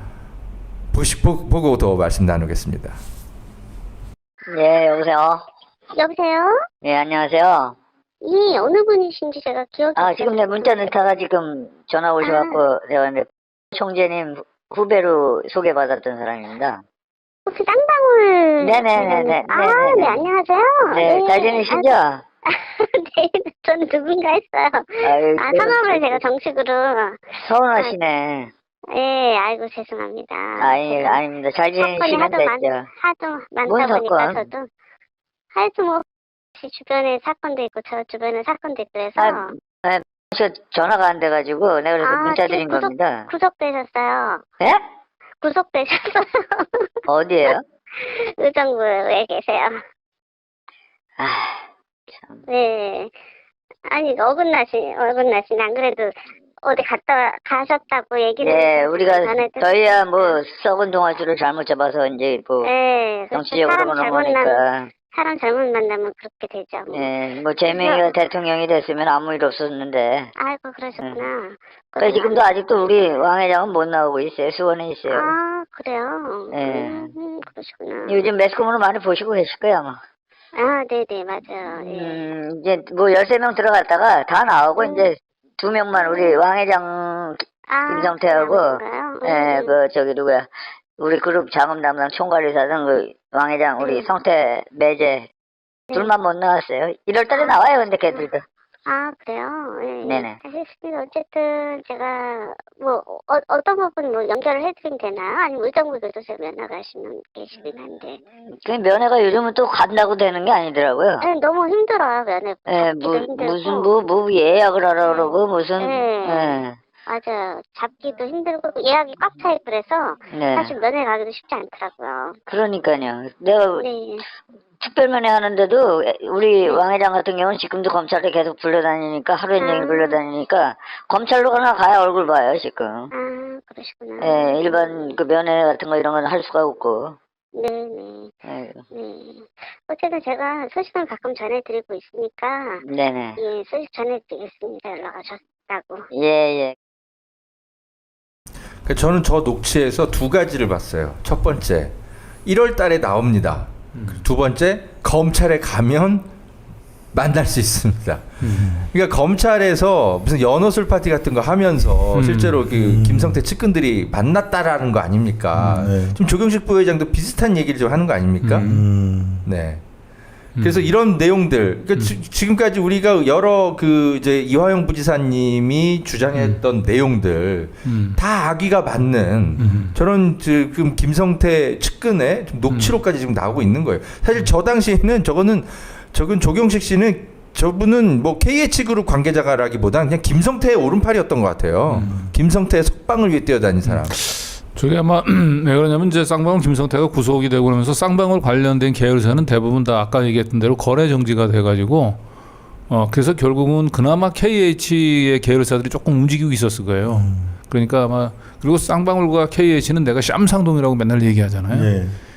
보시, 보, 보고 더 말씀 나누겠습니다. 예, 여보세요? 여보세요? 예, 안녕하세요. 이 어느 분이신지 제가 기억이 아, 지금 내잘 문자. 넣다가 지금 전화 오셔갖고 내가 이제 총재님 후- 후배로 소개받았던 사람입니다. 혹시 쌍방울 네네네네, 아, 네네네. 네, 안녕하세요. 네, 잘 지내시죠? 아, 네, 저는 누군가 했어요. 아유, 아, 그- 성함을 제가 정식으로 서운하시네. 예, 아이고 죄송합니다. 아니, 아닙니다. 잘 지내시면 하도 많, 됐죠. 하도 뭔 많다 보니까 사건? 저도 하여튼 뭐 혹시 주변에 사건도 있고 저 주변에 사건도 있고 그래서 아, 저 전화가 안 돼가지고 내가 그래서 아, 문자 지금 드린 구속- 겁니다. 구속되셨어요. 예? 구속되셨어요. 어디에요? 의정부에 계세요. 아, 네. 아니, 어긋나시, 어긋나시네. 안 그래도 어디 갔다 가셨다고 얘기를. 예, 우리가 전에도- 저희야 뭐 썩은 동아줄을 잘못 잡아서 이제 뭐 네. 그렇죠. 정치적으로 사람 잘못 만 거니까. 사람 잘못 만나면 그렇게 되죠. 뭐. 예, 뭐 재명이가 대통령이 됐으면 아무 일 없었는데. 아이고, 그러셨구나. 그래 지금도 아직도 우리 왕 회장은 못 나오고 있어요. 수원에 있어요. 아, 그래요? 예. 음, 그러시구나. 요즘 매스컴으로 많이 보시고 계실 거야 아마. 아, 네네, 맞아요. 예. 음, 이제 뭐 13명 들어갔다가 다 나오고 음. 이제 두 명만 우리 왕 회장 아, 김성태하고, 그런가요? 예, 음. 그 저기 누구야. 우리 그룹 자금 담당 총괄이사던 그왕 회장 우리 음. 성태 매제 네. 둘만 못 나왔어요. 1월 달에 나와요, 근데 걔들도. 아, 그래요? 예. 네네. 알겠습니다. 어쨌든, 제가, 뭐, 어, 어떤 부분 뭐 연결을 해드리면 되나요? 아니면 의정부에도 좀 연락하시면 계시긴 한데. 그 면회가 요즘은 또 간다고 되는 게 아니더라고요. 네, 너무 힘들어요, 면회. 예, 잡기도 뭐, 힘들고. 무슨 뭐, 뭐 예약을 하라 그러고 무슨, 네. 예, 맞아요. 잡기도 힘들고, 예약이 꽉 차 있고 그래서, 네. 사실 면회 가기도 쉽지 않더라고요. 그러니까요. 내가 네. 특별면회 하는데도 우리 왕 회장 같은 경우는 지금도 검찰에 계속 불러다니니까 하루 종일 음. 불러다니니까 검찰로 가나 가야 얼굴 봐요 지금. 아, 그러시구나. 예, 일반 그 면회 같은 거 이런 건 할 수가 없고. 네네. 예, 네. 어쨌든 제가 소식은 가끔 전해드리고 있으니까, 네네. 예, 소식 전해드리겠습니다. 연락 하셨다고. 예, 예. 그 저는 저 녹취에서 두 가지를 봤어요. 첫 번째, 1월 달에 나옵니다. 두 번째, 검찰에 가면 만날 수 있습니다. 그러니까 검찰에서 무슨 연호술 파티 같은 거 하면서 음. 실제로 그 김성태 측근들이 만났다라는 거 아닙니까? 음, 네. 지금 조경식 부회장도 비슷한 얘기를 좀 하는 거 아닙니까? 음. 네. 그래서 이런 내용들, 그러니까 지, 지금까지 우리가 여러 그 이제 이화영 부지사님이 주장했던 내용들 음. 다 악의가 맞는 음. 저런 지금 김성태 측근의 좀 녹취록까지 지금 나오고 있는 거예요. 사실 저 당시에는 저거는 저건 조경식 씨는 저분은 뭐 KH 그룹 관계자가라기보다는 그냥 김성태의 오른팔이었던 것 같아요. 김성태의 석방을 위해 뛰어다닌 사람. 저게 아마 왜 그러냐면 이제 쌍방울 김성태가 구속이 되고 그러면서 쌍방울 관련된 계열사는 대부분 다 아까 얘기했던 대로 거래 정지가 돼가지고 어 그래서 결국은 그나마 KH의 계열사들이 조금 움직이고 있었을 거예요. 그러니까 아마 그리고 쌍방울과 KH는 내가 쌈상동이라고 맨날 얘기하잖아요. 예.